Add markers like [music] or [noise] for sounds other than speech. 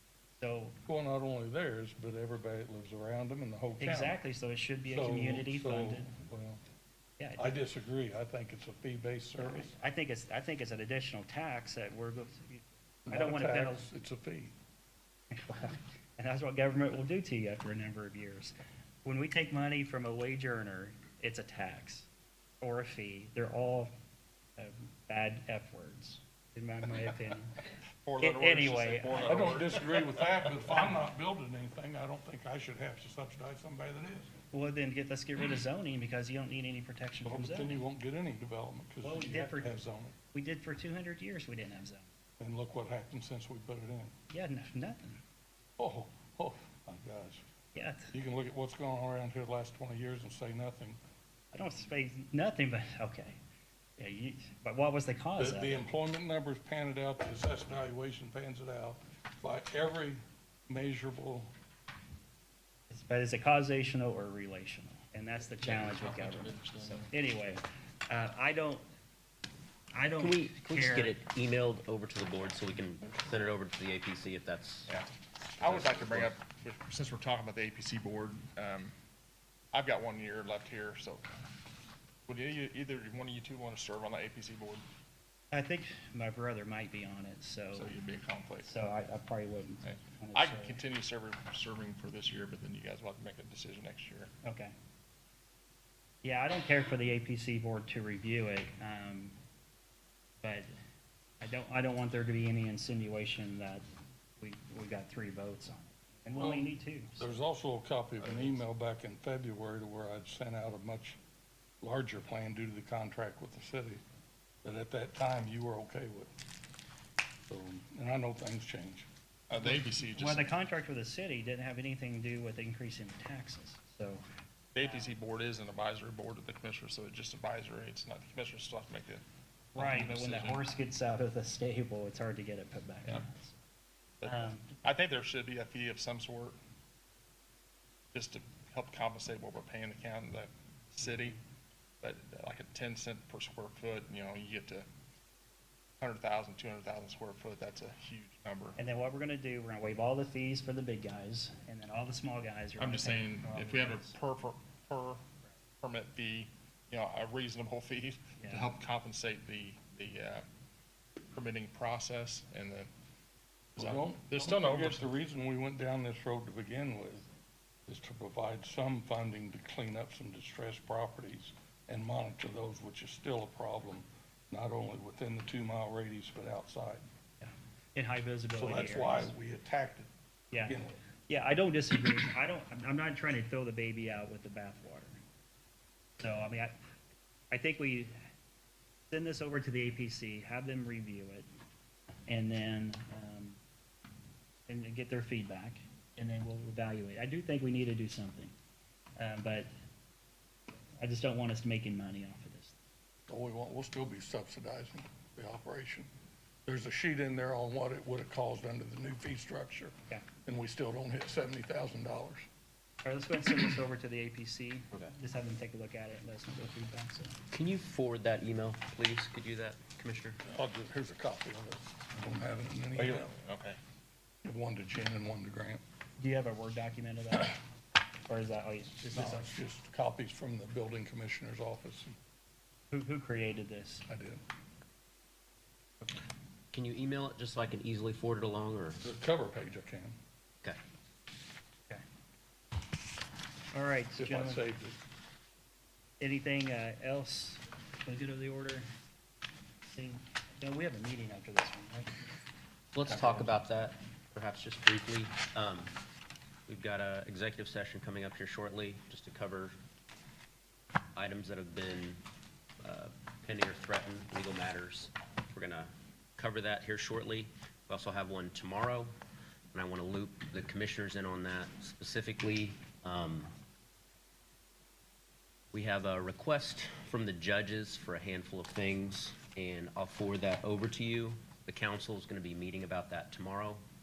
So, Well, not only theirs, but everybody that lives around them and the whole county. exactly, so it should be a So- community so, funded, Well, yeah. it- I disagree. I think it's a fee-based service. I think it's, I think it's an additional tax that we're, go- I not a don't wanna penal, tax, It's a fee. [laughs] and that's what government will do to you after a number of years. When we take money from a wage earner, it's a tax or a fee. They're all uh, bad F words, in my, my [laughs] opinion. Four-letter A- words, just say anyway, four-letter I don't words. disagree with that, but if I'm not building anything, I don't think I should have to subsidize somebody that is. Well, then get, let's get rid of zoning because you don't need any protection Well, from But then you zoning. won't get any development Well, because we you did have to for- have zoning. We did for two hundred years, we didn't have zoning. And look what happened since we put it in. Yeah, n- nothing. Oh, oh, my gosh. Yeah, You can look at what's going on around here the last twenty years and say nothing. I don't say nothing, but, okay. Yeah, you, but what was the cause The, of the it? employment numbers pan it out, the assessed valuation pans it out by every measurable. It's- But is it causational or relational? And that's the challenge with government. So anyway, uh, I don't, I don't Can we, can we just get care. it emailed over to the board so we can send it over to the APC if that's, Yeah. I would like to bring up, since we're talking about the APC board, um, I've got one year left here, so would you, either one of you two want to serve on the APC board? I think my brother might be on it, so, So you'd be a conflict. so I, I probably wouldn't. Okay. on it, I can so- continue serving, serving for this year, but then you guys will have to make a decision next year. Okay. Yeah, I don't care for the APC board to review it, um, but I don't, I don't want there to be any insinuation that we, we got three votes on it. And we only need two. so- There's also a copy of an email back in February to where I'd sent out a much larger plan due to the contract with the city that at that time you were okay with. So, and I know things change. Uh, the APC Well, just, the contract with the city didn't have anything to do with increasing taxes, so, the APC board is an advisory board of the commissioner, so it's just advisory. It's not, the commissioners still have to make the. right, but when the decision. horse gets out of the stable, it's hard to get it put back Yeah. on. But Um, I think there should be a fee of some sort, just to help compensate what we're paying the county, the city. But like a ten cent per square foot, you know, you get to hundred thousand, two hundred thousand square foot, that's a huge number. And then what we're gonna do, we're gonna waive all the fees for the big guys, and then all the small guys are. I'm just gonna pay saying, for all if the we have guys. a per, per, per permit fee, you know, a reasonable [laughs] fee Yeah. to help compensate the, the, uh, permitting process and the. Well, There's still no. don't forget The reason we went down this road to begin with is to provide some funding to clean up some distressed properties and monitor those, which is still a problem, not only within the two-mile radius, but outside. Yeah. In high So visibility areas. that's why we attacked it. Yeah, begin with. yeah, I don't disagree. I don't, I'm- I'm not trying to throw the baby out with the bathwater. So, I mean, I, I think we send this over to the APC, have them review it, and then, um, and then get their feedback, and then we'll evaluate. I do think we need to do something, uh, but I just don't want us making money off of this. But we won't, we'll still be subsidizing the operation. There's a sheet in there on what it would have caused under the new fee structure, Okay. and we still don't hit seventy thousand dollars. All right, let's go ahead and send this over to the APC. Just have them take a look at it, and let us know their feedback, so. can you forward that email, please? Could you do that, Commissioner? I'll just, here's a copy of it. I don't have it in any email. Okay. One to Jen and one to Grant. Do you have a Word document of that? Or is that, oh, it's just, No, it's just copies from the building commissioner's office. who, who created this? I did. Can you email it just so I can easily forward it along or, The cover page I can, okay? Okay. All right, if I gentlemen, saved it. anything, uh, else? Wanna get over the order? Any- No, we have a meeting after this one, right? Let's talk about that, perhaps just briefly. Um, We've got a executive session coming up here shortly, just to cover items that have been uh, pending or threatened, legal matters. We're gonna cover that here shortly. We also have one tomorrow, and I want to loop the commissioners in on that specifically. Um, we have a request from the judges for a handful of things, and I'll forward that over to you. The council is going to be meeting about that tomorrow.